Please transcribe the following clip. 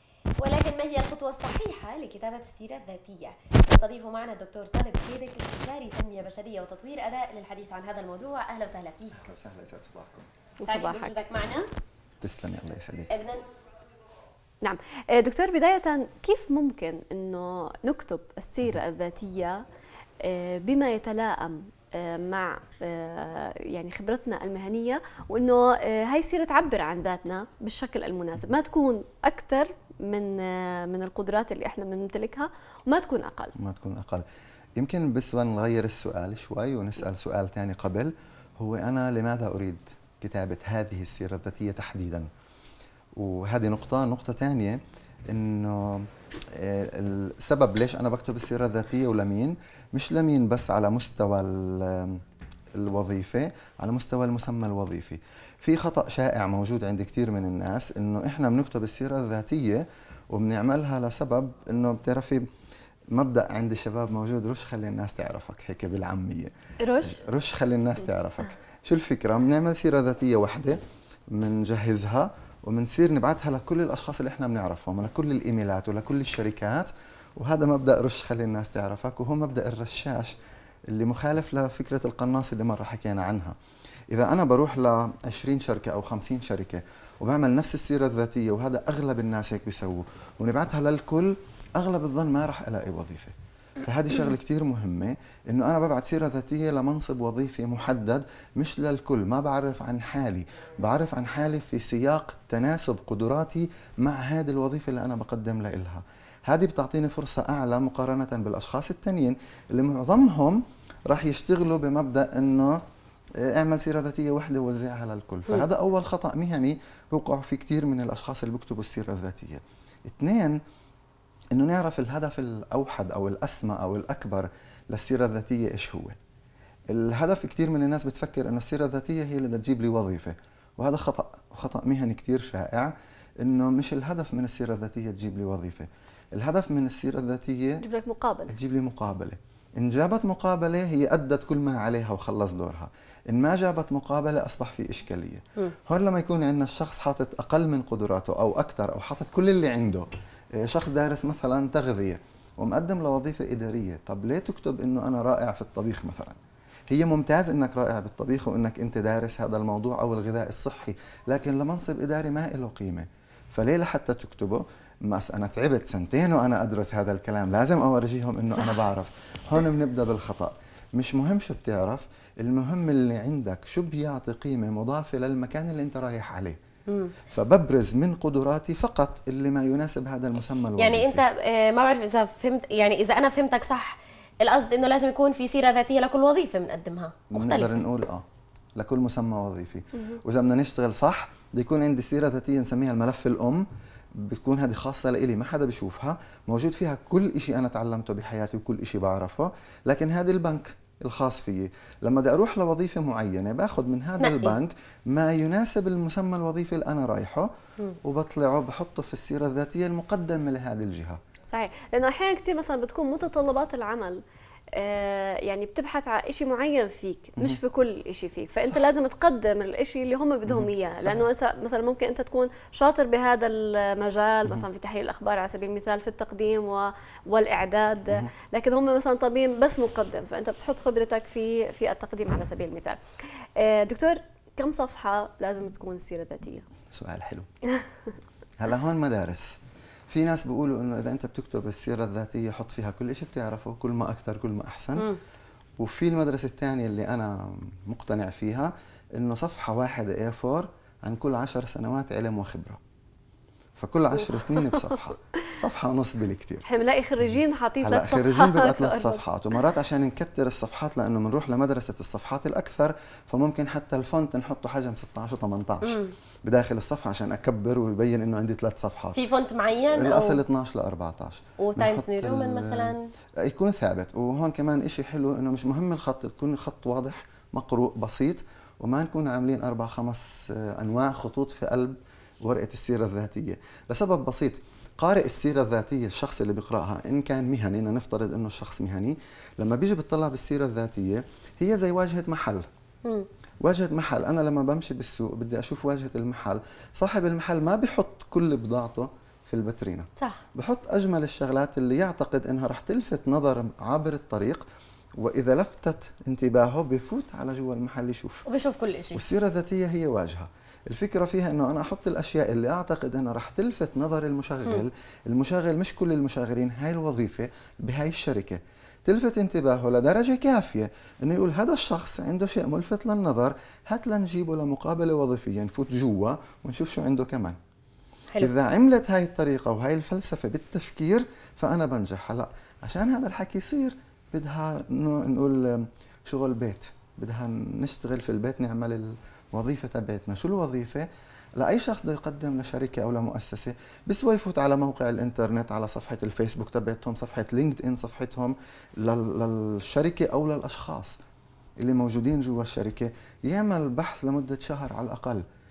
ولكن ما هي الخطوة الصحيحة لكتابة السيرة الذاتية؟ نستضيف معنا الدكتور طارق سيدك استشاري تنمية بشرية وتطوير أداء للحديث عن هذا الموضوع، أهلا وسهلا فيك. أهلا وسهلا يسعد صباحكم. صباحك. وجودك معنا. تسلمي الله يسعدك. ابدا نعم آه، دكتور بداية كيف ممكن أنه نكتب السيرة الذاتية آه، بما يتلائم مع يعني خبرتنا المهنية وأنه هاي السيرة تعبر عن ذاتنا بالشكل المناسب. ما تكون أكثر من من القدرات اللي إحنا بنمتلكها وما تكون أقل. ما تكون أقل. يمكن بس نغير السؤال شوي ونسأل سؤال ثاني قبل. هو أنا لماذا أريد كتابة هذه السيرة الذاتية تحديدا؟ وهذه نقطة. نقطة ثانية إنه آه، السبب ليش أنا بكتب السيرة الذاتية ولمين؟ مش لمين بس على مستوى الوظيفة على مستوى المسمى الوظيفي. في خطأ شائع موجود عند كثير من الناس إنه إحنا بنكتب السيرة الذاتية وبنعملها لسبب إنه بتعرفي مبدأ عند الشباب موجود رش خلي الناس تعرفك هيك بالعامية. رش؟ رش خلي الناس تعرفك. شو الفكرة؟ بنعمل سيرة ذاتية وحدة بنجهزها وبنصير نبعثها لكل الأشخاص اللي إحنا بنعرفهم لكل الإيميلات ولكل الشركات. وهذا مبدأ رش خلي الناس تعرفك وهو مبدأ الرشاش اللي مخالف لفكرة القناص اللي مرة حكينا عنها. إذا أنا بروح ل 20 شركة أو 50 شركة وبعمل نفس السيرة الذاتية وهذا أغلب الناس هيك بيسووا ونبعتها للكل أغلب الظن ما راح ألاقي وظيفة. فهذه شغلة كثير مهمة إنه أنا ببعت سيرة ذاتية لمنصب وظيفي محدد مش للكل ما بعرف عن حالي بعرف عن حالي في سياق تناسب قدراتي مع هذه الوظيفة اللي أنا بقدم لها هذه بتعطيني فرصة أعلى مقارنة بالأشخاص الثانيين اللي معظمهم راح يشتغلوا بمبدأ إنه أعمل سيرة ذاتية وحدة ووزعها للكل. فهذا أول خطأ مهني بوقع في كثير من الأشخاص اللي بيكتبوا السيرة الذاتية. اثنين إنه نعرف الهدف الأوحد أو الأسمى أو الأكبر للسيرة الذاتية إيش هو. الهدف كثير من الناس بتفكر إنه السيرة الذاتية هي اللي تجيب لي وظيفة وهذا خطأ خطأ مهني كثير شائع إنه مش الهدف من السيرة الذاتية تجيب لي وظيفة. الهدف من السيرة الذاتية تجيب لك مقابلة. تجيب لي مقابلة. إن جابت مقابلة هي أدت كل ما عليها وخلص دورها. إن ما جابت مقابلة أصبح في إشكالية. هون لما يكون عندنا الشخص حاطط أقل من قدراته أو أكثر أو حاطط كل اللي عنده إيه، شخص دارس مثلا تغذية ومقدم لوظيفة إدارية طب ليه تكتب إنه أنا رائع في الطبيخ مثلا؟ هي ممتاز إنك رائع بالطبيخ وإنك أنت دارس هذا الموضوع أو الغذاء الصحي لكن لمنصب إداري ما له قيمة. فليه لحتى تكتبه؟ بس أنا تعبت سنتين وأنا أدرس هذا الكلام. لازم أورجيهم إنه أنا بعرف. هون بنبدأ بالخطأ. مش مهم شو بتعرف المهم اللي عندك شو بيعطي قيمة مضافة للمكان اللي أنت رايح عليه. فببرز من قدراتي فقط اللي ما يناسب هذا المسمى الوظيفي. يعني أنت آه، ما بعرف إذا فهمت يعني إذا أنا فهمتك صح القصد إنه لازم يكون في سيرة ذاتية لكل وظيفة بنقدمها. مختلفه نقدر نقول آه لكل مسمى وظيفي. وإذا بدنا نشتغل صح بده يكون عندي سيرة ذاتية نسميها الملف الأم. بتكون هذه خاصة لإلي ما حدا بيشوفها موجود فيها كل شيء أنا تعلمته بحياتي وكل شيء بعرفه لكن هذا البنك الخاص فيي. لما بدي أروح لوظيفة معينة باخذ من هذا نقي. البنك ما يناسب المسمى الوظيفي اللي أنا رايحه وبطلعه بحطه في السيرة الذاتية المقدمة لهذه الجهة. صحيح. لأنه أحيانا كثير مثلا بتكون متطلبات العمل يعني بتبحث على شيء معين فيك مش في كل شيء فيك. فأنت صح. لازم تقدم الشيء اللي هم بدهم إياه. لأنه مثلا ممكن أنت تكون شاطر بهذا المجال مثلا في تحليل الأخبار على سبيل المثال في التقديم والإعداد. لكن هم مثلا طالبين بس مقدم فأنت بتحط خبرتك في في التقديم على سبيل المثال. آه، دكتور كم صفحة لازم تكون السيره الذاتيه سؤال حلو. هلا هون مدارس. في ناس بيقولوا إنه إذا أنت بتكتب السيرة الذاتية حط فيها كل شيء بتعرفه كل ما أكثر كل ما أحسن م. وفي المدرسة الثانية اللي أنا مقتنع فيها إنه صفحة واحدة A4 عن كل عشر سنوات علم وخبرة فكل عشر سنين بصفحة. صفحة ونص بالكثير إحنا بنلاقي خريجين حاطين ثلاث صفحات خريجين بيبقى ثلاث. صفحات ومرات عشان نكتر الصفحات لأنه بنروح لمدرسة الصفحات الأكثر فممكن حتى الفونت نحطه حجم 16 و18 بداخل الصفحة عشان أكبر ويبين إنه عندي ثلاث صفحات. في فونت معين الأصل أو 12 ل 14 وتايمز نيو رومان مثلا؟ يكون ثابت وهون كمان إشي حلو إنه مش مهم الخط يكون خط واضح مقروء بسيط وما نكون عاملين أربع خمس آه، أنواع خطوط في قلب ورقة السيرة الذاتية. لسبب بسيط قارئ السيرة الذاتية الشخص اللي بيقرأها إن كان مهني نفترض إنه الشخص مهني لما بيجي بيطلع بالسيرة الذاتية هي زي واجهة محل. واجهة محل. أنا لما بمشي بالسوق بدي أشوف واجهة المحل صاحب المحل ما بيحط كل بضاعته في البترينة صح. بحط أجمل الشغلات اللي يعتقد إنها رح تلفت نظر عابر الطريق وإذا لفتت انتباهه بفوت على جوا المحل يشوف. وبشوف كل شيء والسيرة الذاتية هي واجهة. الفكرة فيها إنه أنا أحط الأشياء اللي أعتقد أنها رح تلفت نظر المشغل، المشغل مش كل المشغلين هاي الوظيفة بهاي الشركة، تلفت انتباهه لدرجة كافية إنه يقول هذا الشخص عنده شيء ملفت للنظر، هات لنجيبه لمقابلة وظيفية نفوت جوا ونشوف شو عنده كمان. حلو. إذا عملت هاي الطريقة وهاي الفلسفة بالتفكير فأنا بنجح. هلا عشان هذا الحكي يصير بدها نقول شغل بيت. بدها نشتغل في البيت نعمل الوظيفة تبعتنا شو الوظيفة؟ لأي شخص بده يقدم لشركة أو لمؤسسة بسوى يفوت على موقع الإنترنت على صفحة الفيسبوك تبعتهم صفحة لينكد إن صفحتهم لل- للشركة أو للأشخاص اللي موجودين جوا الشركة. يعمل بحث لمدة شهر على الأقل.